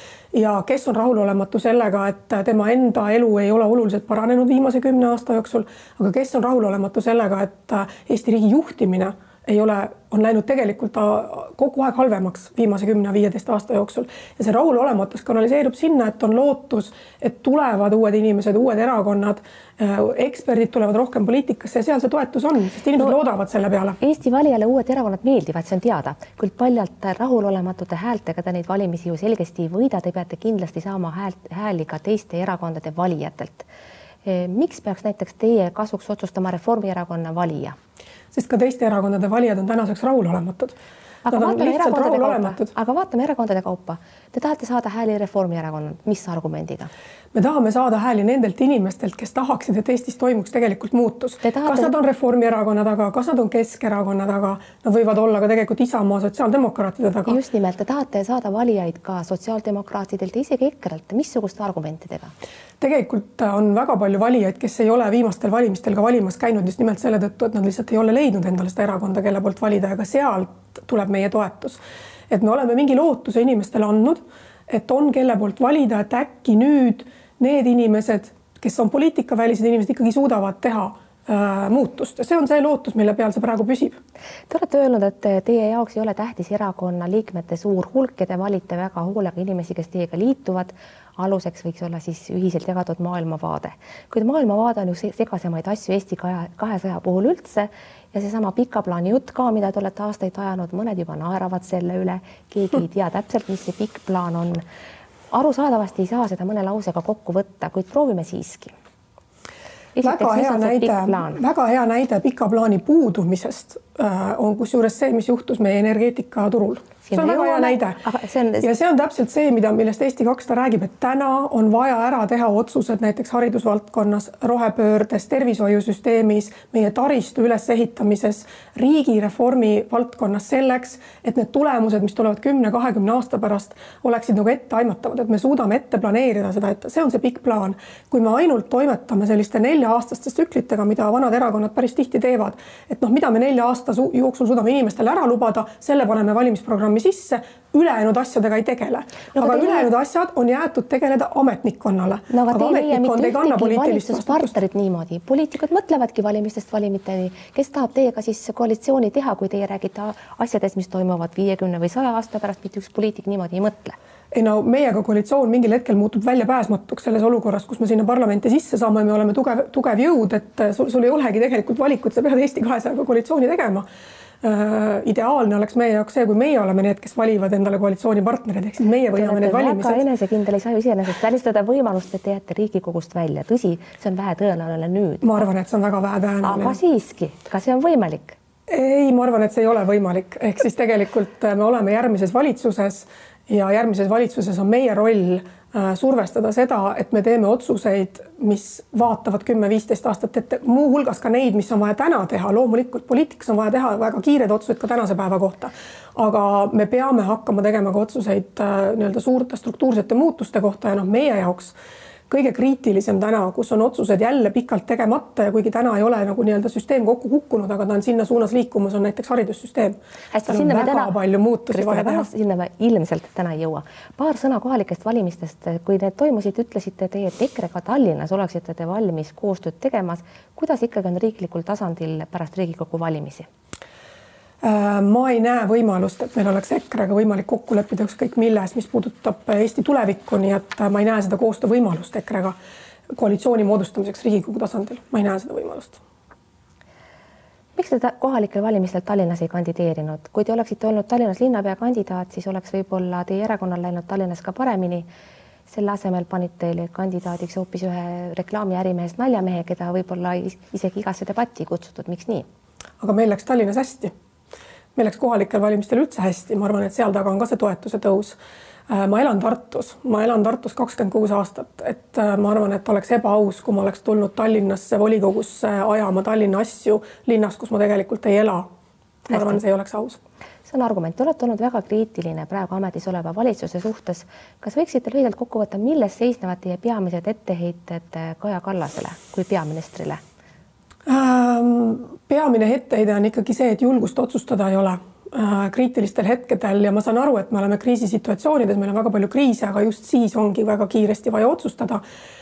Ja kes on rahulolematu sellega, et tema enda elu ei ole oluliselt paranenud viimase kümne aasta jooksul, aga kes on rahulolematu sellega, et Eesti riigi juhtimine ei ole, on läinud tegelikult kogu aeg halvemaks viimase kümne-viieteist aasta jooksul ja see rahulolematus kanaliseerub sinna, et on lootus, et tulevad uued inimesed, uued erakonnad, äh, eksperdid tulevad rohkem poliitikasse ja seal see toetus on, sest inimesed no, loodavad selle peale. Eesti valijale uued erakonnad meeldivad, see on teada, kuid paljalt rahulolematute häältega te neid valimisi ju selgesti ei võida, te peate kindlasti saama häält, hääli ka teiste erakondade valijatelt. miks peaks näiteks teie kasuks otsustama Reformierakonna valija? sest ka teiste erakondade valijad on tänaseks rahulolematud. Aga vaatame erakondade kaupa, aga vaatame erakondade kaupa. Te tahate saada hääli Reformierakonnalt, mis argumendiga? Me tahame saada hääli nendelt inimestelt, kes tahaksid, et Eestis toimuks tegelikult muutus. Tahate... kas nad on Reformierakonna taga, kas nad on Keskerakonna taga, nad võivad olla ka tegelikult Isamaa sotsiaaldemokraatide taga. just nimelt, te tahate saada valijaid ka sotsiaaldemokraatidelt ja isegi EKRE-lt, missuguste argumentidega? tegelikult on väga palju valijaid, kes ei ole viimastel valimistel ka valimas käinud just nimelt selle tõttu, et nad lihtsalt ei ole leidnud endale seda erakonda, kelle poolt valida, aga sealt tuleb meie toetus. et me oleme mingi lootuse inimestele andnud, et on, kelle poolt valida, et äkki nüüd need inimesed, kes on poliitikavälised inimesed, ikkagi suudavad teha äh, muutust ja see on see lootus, mille peal see praegu püsib. Te olete öelnud, et teie jaoks ei ole tähtis erakonna liikmete suur hulk ja te valite väga hoolega inimesi, kes teiega liituvad. aluseks võiks olla siis ühiselt jagatud maailmavaade, kuid maailmavaade on ju segasemaid asju Eesti kahesaja puhul üldse ja seesama pika plaani jutt ka, mida te olete aastaid ajanud, mõned juba naeravad selle üle, keegi ei tea täpselt, mis see pikk plaan on. Arusaadavasti ei saa seda mõne lausega kokku võtta, kuid proovime siiski. Väga hea näide, väga hea näide pika plaani puudumisest on kusjuures see, mis juhtus meie energeetikaturul see on väga hea näide. On... ja see on täpselt see, mida, millest Eesti kakssada räägib, et täna on vaja ära teha otsused näiteks haridusvaldkonnas, rohepöördes, tervishoiusüsteemis, meie taristu ülesehitamises, riigireformi valdkonnas selleks, et need tulemused, mis tulevad kümne-kahekümne aasta pärast, oleksid nagu etteaimatavad, et me suudame ette planeerida seda, et see on see pikk plaan. kui me ainult toimetame selliste nelja-aastaste tsüklitega, mida vanad erakonnad päris tihti teevad, et noh, mida me nelja aasta jooksul suudame inimestele ära lubada, selle paneme valimisprogrammi programmi sisse, ülejäänud asjadega ei tegele no,. aga ülejäänud asjad on jäetud tegeleda ametnikkonnale no,. aga, aga ametnikkond ei kanna poliitilist vastutust. niimoodi, poliitikud mõtlevadki valimistest valimiteni, kes tahab teiega siis koalitsiooni teha, kui teie räägite asjadest, mis toimuvad viiekümne või saja aasta pärast, mitte üks poliitik niimoodi ei mõtle ei no meiega koalitsioon mingil hetkel muutub väljapääsmatuks selles olukorras, kus me sinna parlamenti sisse saame, me oleme tugev, tugev jõud, et sul, sul ei olegi tegelikult valikut, sa pead Eesti kahesajaga koalitsiooni tegema Äh, ideaalne oleks meie jaoks see, kui meie oleme need, kes valivad endale koalitsioonipartnerid, ehk siis meie võidame need valimised. väga enesekindel, ei saa ju iseenesest välistada võimalust, et te jääte Riigikogust välja, tõsi, see on vähetõenäoline nüüd. ma arvan, et see on väga vähetõenäoline. aga siiski, kas see on võimalik? ei, ma arvan, et see ei ole võimalik, ehk siis tegelikult me oleme järgmises valitsuses ja järgmises valitsuses on meie roll Äh, survestada seda, et me teeme otsuseid, mis vaatavad kümme-viisteist aastat ette, muuhulgas ka neid, mis on vaja täna teha. loomulikult poliitikas on vaja teha väga kiireid otsuseid ka tänase päeva kohta. aga me peame hakkama tegema ka otsuseid äh, nii-öelda suurte struktuursete muutuste kohta ja noh, meie jaoks kõige kriitilisem täna, kus on otsused jälle pikalt tegemata ja kuigi täna ei ole nagu nii-öelda süsteem kokku kukkunud, aga ta on sinna suunas liikumas, on näiteks haridussüsteem. hästi, sinna me täna, palju muutusi vaja teha. sinna me ilmselt täna ei jõua. paar sõna kohalikest valimistest, kui need toimusid, ütlesite teie, et EKRE-ga Tallinnas oleksite te valmis koostööd tegemas. kuidas ikkagi on riiklikul tasandil pärast Riigikogu valimisi? Äh, ma ei näe võimalust, et meil oleks EKRE-ga võimalik kokku leppida ükskõik milles, mis puudutab Eesti tulevikku, nii et äh, ma ei näe seda koostöövõimalust EKRE-ga koalitsiooni moodustamiseks Riigikogu tasandil, ma ei näe seda võimalust. miks te kohalikel valimistel Tallinnas ei kandideerinud, kui te oleksite olnud Tallinnas linnapea kandidaat, siis oleks võib-olla teie erakonnal läinud Tallinnas ka paremini. selle asemel panid teile kandidaadiks hoopis ühe reklaamiärimehest naljamehe, keda võib-olla isegi igasse debatti ei kutsutud, miks nii? aga meil läks Tallinnas hästi meil läks kohalikel valimistel üldse hästi, ma arvan, et seal taga on ka see toetuse tõus. Äh, ma elan Tartus, ma elan Tartus kakskümmend kuus aastat, et äh, ma arvan, et oleks ebaaus, kui ma oleks tulnud Tallinnasse volikogusse ajama Tallinna asju linnas, kus ma tegelikult ei ela. ma arvan, see ei oleks aus see on argument, te olete olnud väga kriitiline praegu ametis oleva valitsuse suhtes. kas võiksite lühidalt kokku võtta, milles seisnevad teie peamised etteheited Kaja Kallasele kui peaministrile? Ähm, peamine etteheide on ikkagi see, et julgust otsustada ei ole äh, kriitilistel hetkedel ja ma saan aru, et me oleme kriisisituatsioonides, meil on väga palju kriise, aga just siis ongi väga kiiresti vaja otsustada.